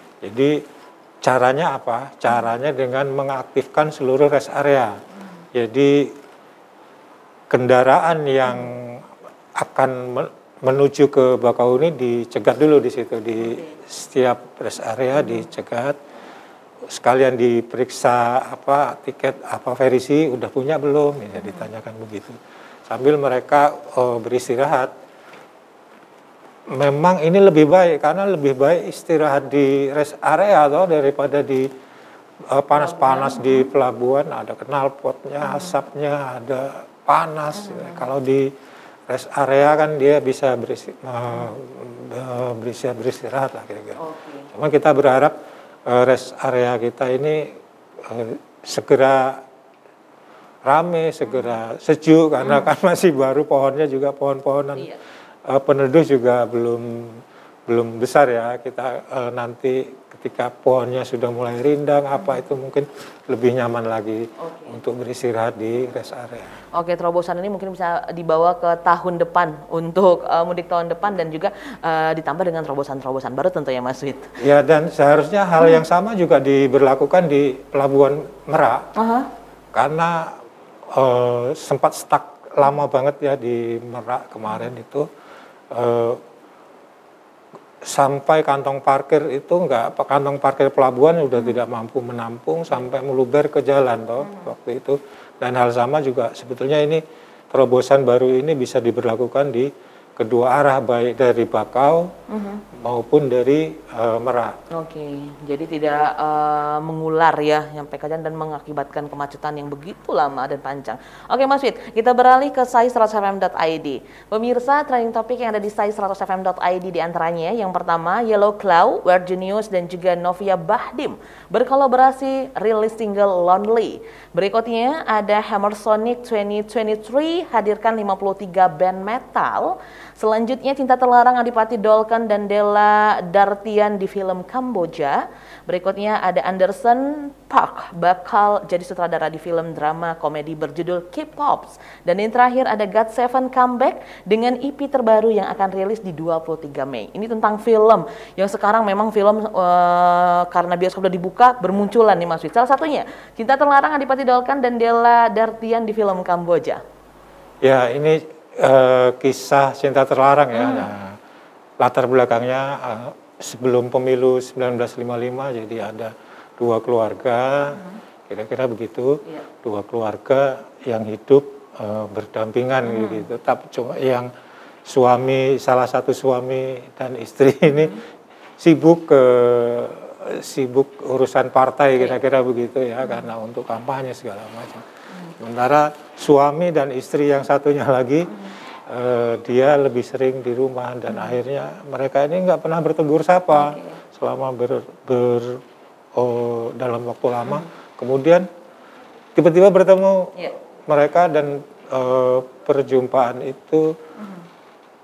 Jadi caranya apa? Caranya dengan mengaktifkan seluruh rest area. Hmm. Jadi kendaraan yang akan menuju ke Bakauheni dicegat dulu di situ di setiap rest area dicegat sekalian diperiksa apa tiket apa verisi udah punya belum ya ditanyakan begitu sambil mereka oh, beristirahat memang ini lebih baik karena lebih baik istirahat di rest area atau daripada di uh, panas-panas di pelabuhan ada knalpotnya asapnya ada panas hmm. kalau di rest area kan dia bisa berisi, uh, berisi beristirahat lah kira-kira. Okay. Cuma kita berharap uh, rest area kita ini uh, segera rame, segera sejuk karena hmm. kan masih baru pohonnya juga pohon-pohonan iya. uh, peneduh juga belum belum besar ya kita uh, nanti ketika pohonnya sudah mulai rindang apa itu mungkin lebih nyaman lagi okay. untuk beristirahat di rest area. Oke, terobosan ini mungkin bisa dibawa ke tahun depan untuk uh, mudik tahun depan dan juga uh, ditambah dengan terobosan-terobosan baru tentunya Mas Wid. Ya dan seharusnya hal yang sama juga diberlakukan di Pelabuhan Merak. Uh -huh. Karena uh, sempat stuck lama banget ya di Merak kemarin itu uh, sampai kantong parkir itu enggak kantong parkir pelabuhan sudah hmm. tidak mampu menampung sampai meluber ke jalan toh hmm. waktu itu dan hal sama juga sebetulnya ini terobosan baru ini bisa diberlakukan di kedua arah baik dari Bakau uh-huh. maupun dari uh, Merak. Oke, okay. jadi tidak uh, mengular ya yang PKJ dan mengakibatkan kemacetan yang begitu lama dan panjang. Oke okay, Mas Fit, kita beralih ke sai100fm.id. Pemirsa, trending topik yang ada di sai100fm.id di antaranya yang pertama Yellow Claw, Weird Genius dan juga Novia Bahdim berkolaborasi rilis single Lonely. Berikutnya ada Hammer Sonic 2023 hadirkan 53 band metal Selanjutnya Cinta Terlarang Adipati Dolken dan Della Dartian di film Kamboja. Berikutnya ada Anderson Park bakal jadi sutradara di film drama komedi berjudul K-Pops. Dan yang terakhir ada God Seven Comeback dengan EP terbaru yang akan rilis di 23 Mei. Ini tentang film yang sekarang memang film uh, karena bioskop sudah dibuka bermunculan nih Mas Wid. Salah satunya Cinta Terlarang Adipati Dolken dan Della Dartian di film Kamboja. Ya ini uh, kisah cinta terlarang ya. Hmm. Nah, latar belakangnya uh, sebelum pemilu 1955 jadi ada dua keluarga hmm. kira-kira hmm. begitu yeah. dua keluarga yang hidup uh, berdampingan hmm. gitu tapi cuma yang suami salah satu suami dan istri ini hmm. sibuk ke sibuk urusan partai iya. kira-kira begitu ya hmm. karena untuk kampanye segala macam Sementara suami dan istri yang satunya lagi hmm. Uh, dia lebih sering di rumah dan hmm. akhirnya mereka ini nggak pernah bertegur sapa okay. selama ber, ber oh, dalam waktu lama. Hmm. Kemudian tiba-tiba bertemu yeah. mereka dan uh, perjumpaan itu hmm.